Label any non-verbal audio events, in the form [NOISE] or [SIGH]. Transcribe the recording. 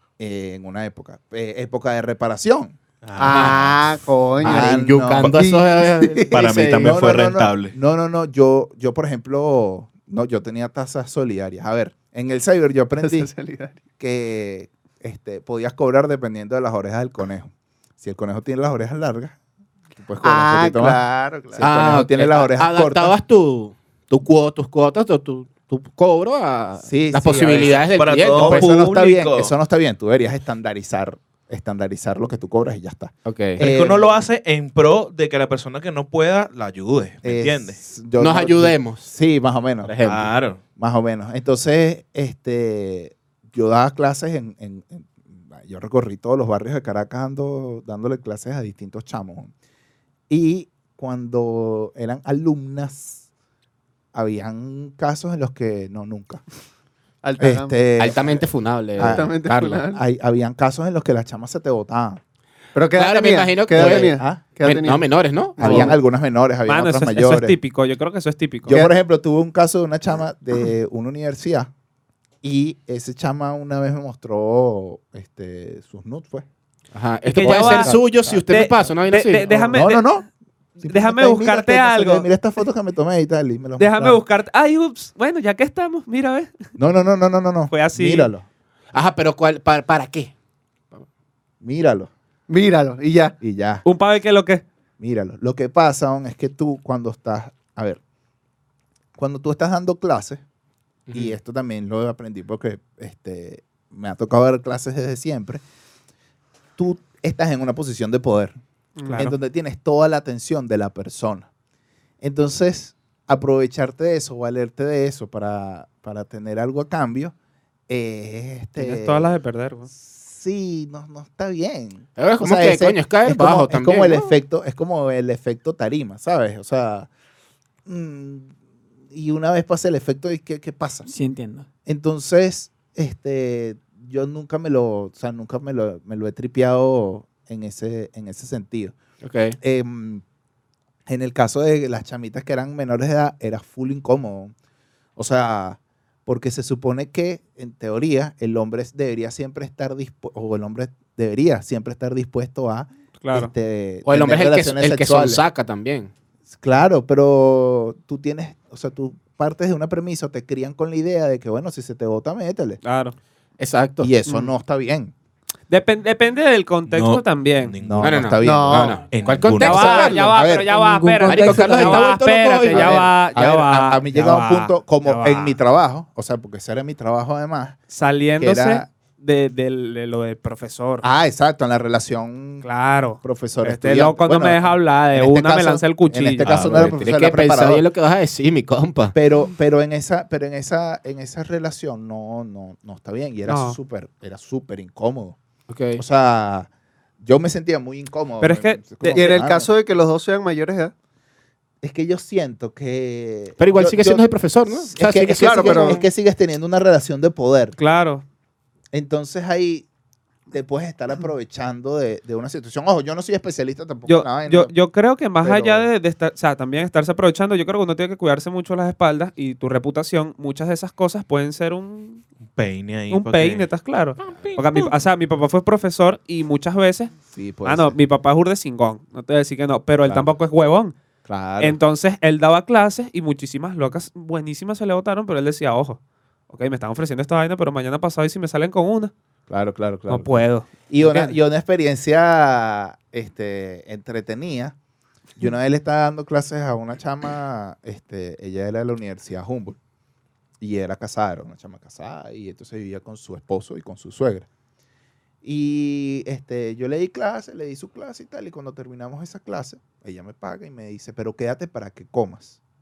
eh, en una época. Eh, época de reparación. Ah, coño. Ah, Ay, no. yucando esos, [LAUGHS] eh, Para mí dice, también no, fue no, no, no. rentable. No, no, no. Yo, yo por ejemplo, no, yo tenía tasas solidarias. A ver, en el cyber yo [LAUGHS] aprendí que este, podías cobrar dependiendo de las orejas del conejo. Si el conejo tiene las orejas largas, tú puedes cobrar un Ah, poquito más. claro, Sí. claro. Ah, conejo ok. tiene las orejas Adaptabas tu, tu cuo- tus cuotas, tu, tu, tu cobro a Sí, las sí, posibilidades del para cliente. todo. No, pues. eso no está bien. público. Eso no está bien. Tú deberías estandarizar, estandarizar lo que tú cobras y ya está. Ok. Pero es que Eh, uno lo hace en pro de que la persona que no pueda la ayude, ¿me Es- entiendes? yo Nos no- ayudemos. Sí, más o menos. Por ejemplo. Claro. Más o menos. Entonces, este, yo daba clases en, en- en- Yo recorrí todos los barrios de Caracas ando- dándole clases a distintos chamos. Y cuando eran alumnas, habían casos en los que... No, [LAUGHS] nunca. Altamente. Este, Altamente funable. ah, Altamente Carlos. funable. hay- habían casos en los que las chamas se te botaban. Pero qué edad Claro, me tenía, imagino qué que- edad Yo tenía? Ah, ¿Qué edad Men- tenía? no, menores, ¿no? Habían algunas menores, habían Mano, otras eso, es- eso mayores. es típico. Yo creo que eso es típico. Yo, por ejemplo, tuve un caso de una chama de una universidad y ese chama una vez me mostró este, sus nudes, pues. Ajá. Es Esto que puede ya ser va- suyo si usted de- me pasa, ¿no? de- de- déjame- no, de- no, no. déjame Mira, buscarte mira, algo. Mira estas fotos que me tomé y tal. Y me las Déjame mostraron. buscarte. Ay, ups. Bueno, ya que estamos, mira, ve. No, no, no, no, no, no, no. Fue así. Míralo, Ajá, pero ¿cuál, para, ¿para qué? míralo Míralo, y ya. y ya. Un pave que lo que. Míralo. Lo que pasa, aún, es que tú cuando estás, a ver, cuando tú estás dando clases, y esto también lo aprendí porque este, me ha tocado dar clases desde siempre, tú estás en una posición de poder, en donde tienes toda la atención de la persona. Entonces, aprovecharte de eso, valerte de eso para, para tener algo a cambio, es... Este, Tienes todas las de perder, weón. Sí, así, no, no está bien. Es como sea, que, ese- coño, es caer es como, bajo es también. como el ¿no? efecto, es como el efecto tarima, ¿sabes? O sea, mm, y una vez pasa el efecto, ¿y qué, qué pasa? Sí, entiendo. Entonces, este, yo nunca me lo, o sea, nunca me lo, me lo he tripeado en ese, en ese sentido. Ok. Em, en el caso de las chamitas que eran menores de edad, era full incómodo. O sea, porque se supone que, en teoría, el hombre debería siempre estar dispuesto, o el hombre debería siempre estar dispuesto a Claro. este, O el hombre es tener el que, relaciones el que sexuales. sonsaca también. Claro, pero tú tienes, o sea, tú partes de una premisa, te crían con la idea de que, bueno, si se te vota, métele. Claro. Exacto. Y eso Mm. no está bien. Depen- depende del contexto No, también. Ningún- No, no, No, no, no. está bien. No. en ¿Cuál ningún- Ya contexto? va, Saberlo. ya va, A ver, pero ya va, ningún espérate. contexto. Marico, Carlos Ya está va, vuelto loco espérate, hoy. ya A ver, va, a ya ver, va, a- A mí Este, ya llega un va, punto, como ya en va. mi trabajo, o sea, porque ese era mi trabajo además. que Saliéndose era- de, del- de lo del profesor. Ah, exacto, en la relación claro. profesor Este loco cuando me deja hablar de en este una me caso- lanza el en cuchillo. este Ah, caso no bueno, era profesor, tienes era que pensar preparador. bien lo que vas a decir, mi compa. Pero, pero en esa, pero en esa, en esa relación no, no, no está bien. Y era No. súper, era súper incómodo. Ok. O sea, yo me sentía muy incómodo. Pero es que- como Y en el claro. caso de que los dos sean mayores de edad. es que yo siento que. Pero igual yo- sigue yo- siendo el profesor, ¿no? O Es sea, que- sigue es que siendo- claro, sigue- pero- es que sigues teniendo una relación de poder. Claro. Entonces ahí te puedes estar aprovechando de, de una situación. Ojo, yo no soy especialista tampoco Yo, en la vaina. yo, yo creo que más pero- allá de, de estar, o sea, también estarse aprovechando, yo creo que uno tiene que cuidarse mucho las espaldas y tu reputación. Muchas de esas cosas pueden ser un, Un peine ahí. un porque- peine, ¿estás claro? Porque a mi, o sea, mi papá fue profesor y muchas veces. Sí, puede Ah, no, ser. mi papá es urdecingón. No te voy a decir que no, pero él Claro. tampoco es huevón. Claro. Entonces él daba clases y muchísimas locas buenísimas se le votaron, pero él decía, ojo, ok, me están ofreciendo esta vaina, pero mañana pasado y si me salen con una, claro, claro, claro. no puedo. Y una, ¿Entiendes? y una experiencia este, entretenida. Yo una vez le estaba dando clases a una chama, este, ella era de la Universidad Humboldt y era casada, era una chama casada y entonces vivía con su esposo y con su suegra. Y este, yo le di clase, le di su clase y tal, y cuando terminamos esa clase, ella me paga y me dice, pero quédate para que comas.